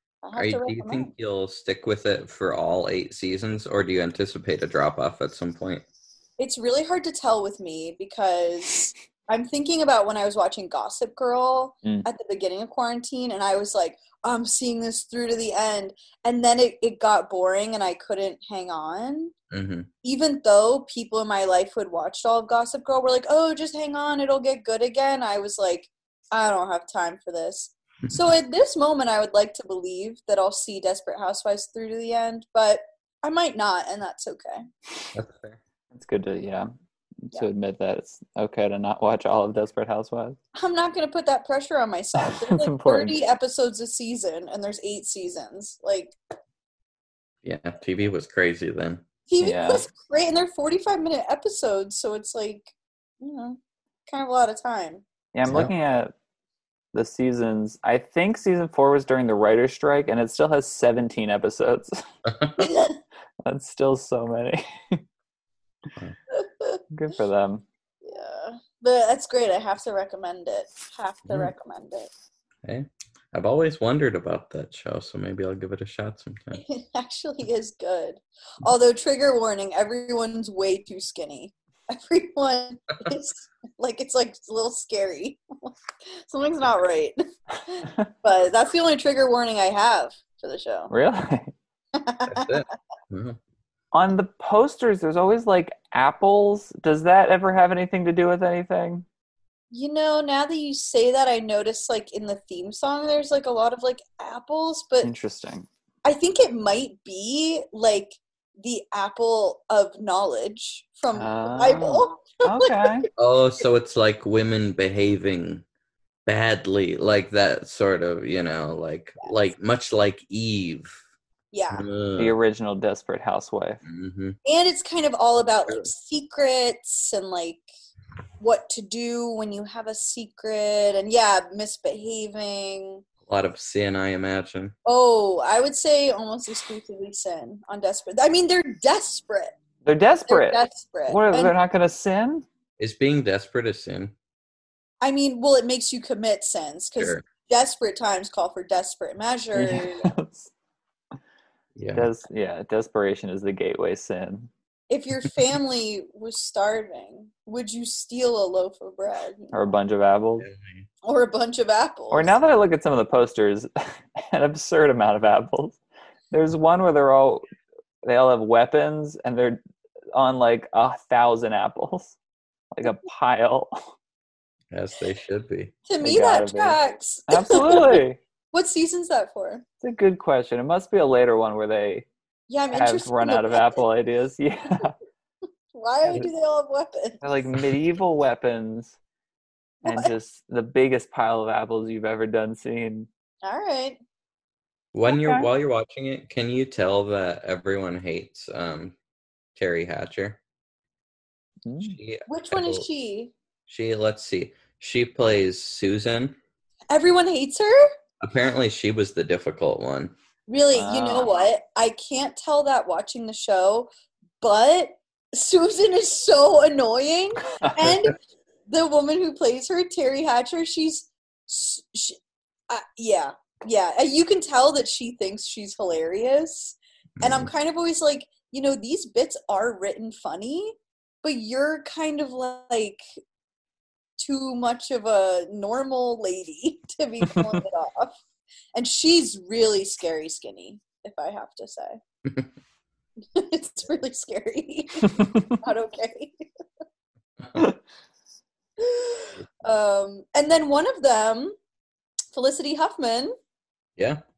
have Are to you, do you recommend. think you'll stick with it for all eight seasons, or do you anticipate a drop off at some point? It's really hard to tell with me because I'm thinking about when I was watching Gossip Girl Mm. at the beginning of quarantine and I was like, I'm seeing this through to the end and then it, it got boring and I couldn't hang on. hmm even though people in my life who had watched all of Gossip Girl were like, "Oh, just hang on, it'll get good again," I was like, "I don't have time for this." So at this moment, I would like to believe that I'll see Desperate Housewives through to the end, but I might not, and that's okay. That's fair. It's good to yeah, to admit that it's okay to not watch all of Desperate Housewives. I'm not going to put that pressure on myself. There's That's like important. 30 episodes a season, and there's eight seasons. Like, Yeah, TV was crazy then. TV Yeah. was great, and they're 45 minute episodes, so it's like, you know, kind of a lot of time. Yeah, I'm Yeah. looking at the seasons. I think season four was during the writer's strike, and it still has 17 episodes. That's still so many. yeah, Good for them. but that's great. I have to recommend it. Have to Mm. recommend Hey, I've always wondered about that show, so maybe I'll give it a shot sometime. it. It actually is good. Although, trigger warning everyone's way too skinny. Everyone is like, it's like a little scary. Something's not right. But that's the only trigger warning I have for the show. really? That's it. Wow. On the posters, there's always like apples. Does that ever have anything to do with anything? You know, now that you say that, I noticed like in the theme song, there's like a lot of like apples, but Interesting. I think it might be like the apple of knowledge from the Bible. Ah, Okay. Oh, so it's like women behaving badly, like that sort of, you know, like like much like Eve. Mm-hmm. Yeah. Uh. the original Desperate Housewife. hmm And it's kind of all about like secrets and like what to do when you have a secret and yeah, misbehaving. A lot of sin, I imagine. Oh, I would say almost exclusively sin on desperate. I mean, they're desperate. They're They're desperate. desperate. What? And- They're not going to sin. Is being desperate a sin? I mean, well, it makes you commit sins because Sure. desperate times call for desperate measures. Yes. Yeah. Des- yeah, desperation is the gateway sin. If your family was starving, would you steal a loaf of bread or a bunch of apples. or a bunch of apples? Or now that I look at some of the posters, an absurd amount of apples. There's one where they're all they all have weapons and they're on like a thousand apples, like a pile. As they should be. to me, They that gotta be. tracks. Absolutely, What season's that for? it's a good question. It must be a later one where they Yeah, I'm have interested. run in out of weapons. apple ideas. Yeah, Why do they all have weapons? they're like medieval weapons and What? just the biggest pile of apples you've ever done seen. All right. When you're Okay. while you're watching it, can you tell that everyone hates um Terry Hatcher? Mm. She Which one Oh. is she? she let's see. She plays Susan. Everyone hates her? Apparently she was the difficult one. Really, you know Ah. what? I can't tell that watching the show, but Susan is so annoying. And the woman who plays her, Terry Hatcher, she's. s- She, uh, yeah, yeah. Uh, You can tell that she thinks she's hilarious. And Mm, I'm kind of always like, you know, these bits are written funny, but you're kind of like too much of a normal lady to be pulling it off. And she's really scary skinny, if I have to say. it's really scary. Not okay. um, and then one of them, Felicity Huffman, Yeah,